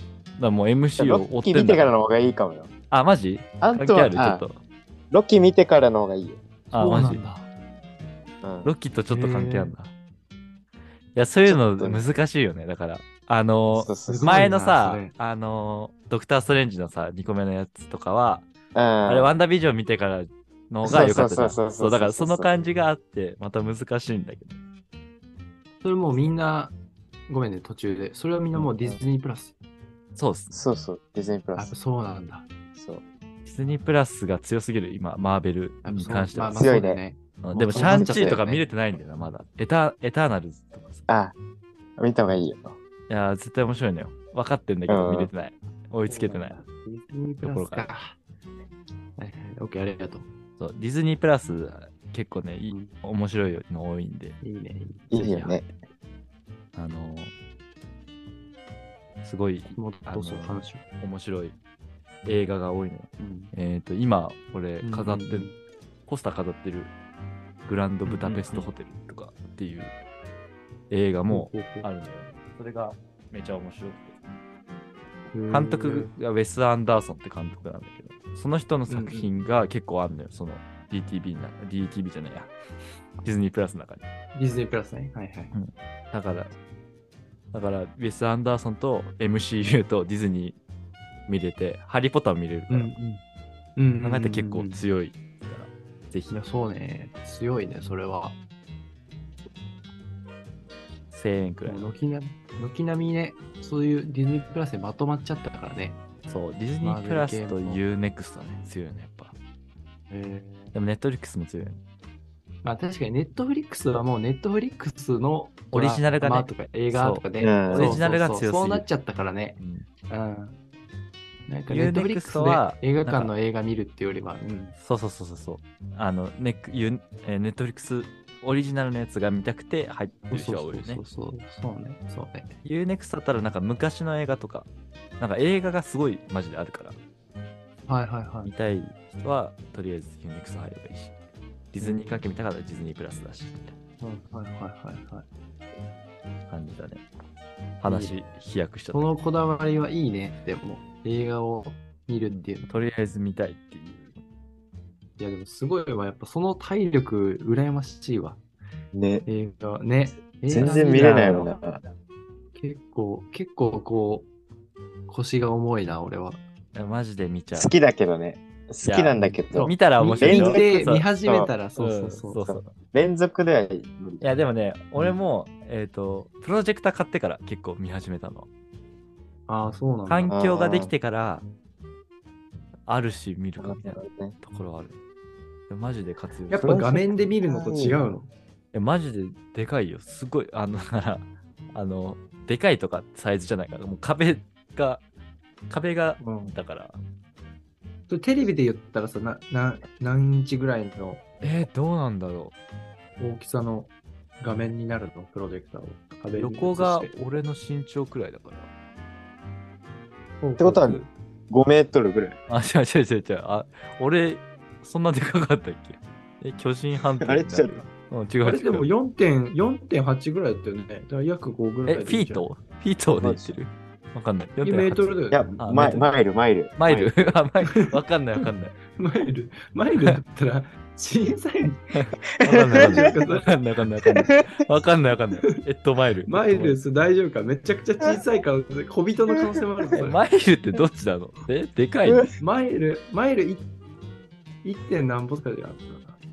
らもうい MC やロを追ッっキてー見んだてからの方がいいかもよ。あ、マジア関係ントあマるン、ちょっあと。ロッキー見てからの方がいいよ。あ、そうマなジん。だ。うんロッキーとちょっと関係あるな。いや、そういうのちょっと難しいよね。だから、あのそうそー、すうそうごいな前のさそれ、あのー、ドクター・ストレンジのさ、2個目のやつとかは、うん、あれ、ワンダービジョン見てからのが良かったじゃん。そうそうそうそうそそうう、だからその感じがあって、また難しいんだけど。それもうみんな、ごめんね、途中で。それはみんなもうディズニープラス。そうっすね。そうそう、ディズニープあラス。そうなんだ。そう。ディズニープラスが強すぎる、今、マーベルに関してまあはまあそ。強いねそうだね。うんでも、シャンチーとか見れてないんだよな、まだ。エタエターナルズとかさ。あ、見た方がいいよ。いやー、絶対面白いのよ。分かってんだけうど、ん見れてない。追いつけてない。。ディズニープラスか。はいはい。オッケー、ありがとう。そう、ディズニープラス、結構ね、いいうん面白いの多いんで、いいね。いいよね。あのーすごいもっとその話を。面白い映画が多いのよ。うんえっ、と、今、俺、飾って、うんポスター飾ってる、グランドブダペストホテルとかっていう映画もほうほうほあるのよ。それがめちゃ面白くて。う監督がウェス・アンダーソンって監督なんだけど、その人の作品が結構あるのよ、その DTV な、DTV じゃないや、ディズニープラスの中に。ディズニープラスね。はいはい。だから、だから、ウェス・アンダーソンと MCU とディズニー見れて、ハリー・ポッターも見れるから、うん。う考ん。えて結構うんい強いから、ぜひや、そうね。強いね、それは。 1000円くらいもうの。軒並み、軒並みね、そういうディズニープラスでまとまっちゃったからね。そう、ディズニープラスと UNEXT はね、強いよね、やっぱ。えでも、ネットフリックスも強いよね。まあ確かにネットフリックスはもうネットフリックスのオリジナルがねドラマとか映画とかね。そううんそうそうオリジナルが強すぎるそうなっちゃったからね。うんうん。なんかネットフリックス UNEXT はで映画館なんの映画見るっていうよりは、うん。そうそうそうそうそう。あの、ネック、ユンえー、ネットフリックスオリジナルのやつが見たくて入ってる人が多いよねそう。そうそうそうね。そうね。 UNEXT だったらなんか昔の映画とか、なんか映画がすごいマジであるから、はいはいは見たい人はとりあえず UNEXT 入ればいいし、ディズニー関係見たかったらディズニープラスだし、みたいい。はいはいはいはい。な感じだね。話、飛躍しちゃそっのこだわりはいいね。でも、映画を見るっていうのた。とりあえず見たいっていう。いやでもすごいわ。やっぱその体力、羨ましいわ。ね。映画ね。全然見れないわもんな。結構、結構こう、腰が重いな、俺は。いやマジで見ちゃ好きだけどね。好きなんだけう。ど見、たら面白いよ見て、そう見始めたら、そううんそそううそう。そう。連続では無理いやでもね、俺も、えっ、と、プロジェクター買ってから結構見始めたの。ああ、そうなんだ。環境ができてから、あるし見るかみたいなね。ところはある。でマジで活用やっすぱる。画面で見るのと違うの。えマジででかいよ。すごい。あの、だからあの、でかいとかサイズじゃないから、もう壁が、壁が、うんだから。それテレビで言ったらさ、な、な、何インチぐらいのえーどうなんだろ大きさの画面になるの、プロジェクターを。う。壁に映して横が俺の身長くらいだから。っててことは5メートルぐらい。あ、違う違う違う違う。あ、俺、そんなでかかったっけえ、巨人判定になる。あれちょっとうん、違う。あれでも4点4.8ぐらいだったよね。だから約5ぐらえ、いフでいィーいじゃん。トフィートで言ってるわかんない。 2メート4.8ルだやよ、ね。あマイママイル、マイル。マイル あ、マイル。わかんないわかんない。マイル、マイルだったら小さ い。わかんないわかんないマイルわかんないわかんないわかんない。わかんないわかんない。えっと、マイル。マイルです、大丈夫か。めちゃくちゃ小さい可能性、小人の可能性もある ぞえそれマイルってどっちなのえ、でか いのマイル、マイルい1点何歩とかじゃなかったか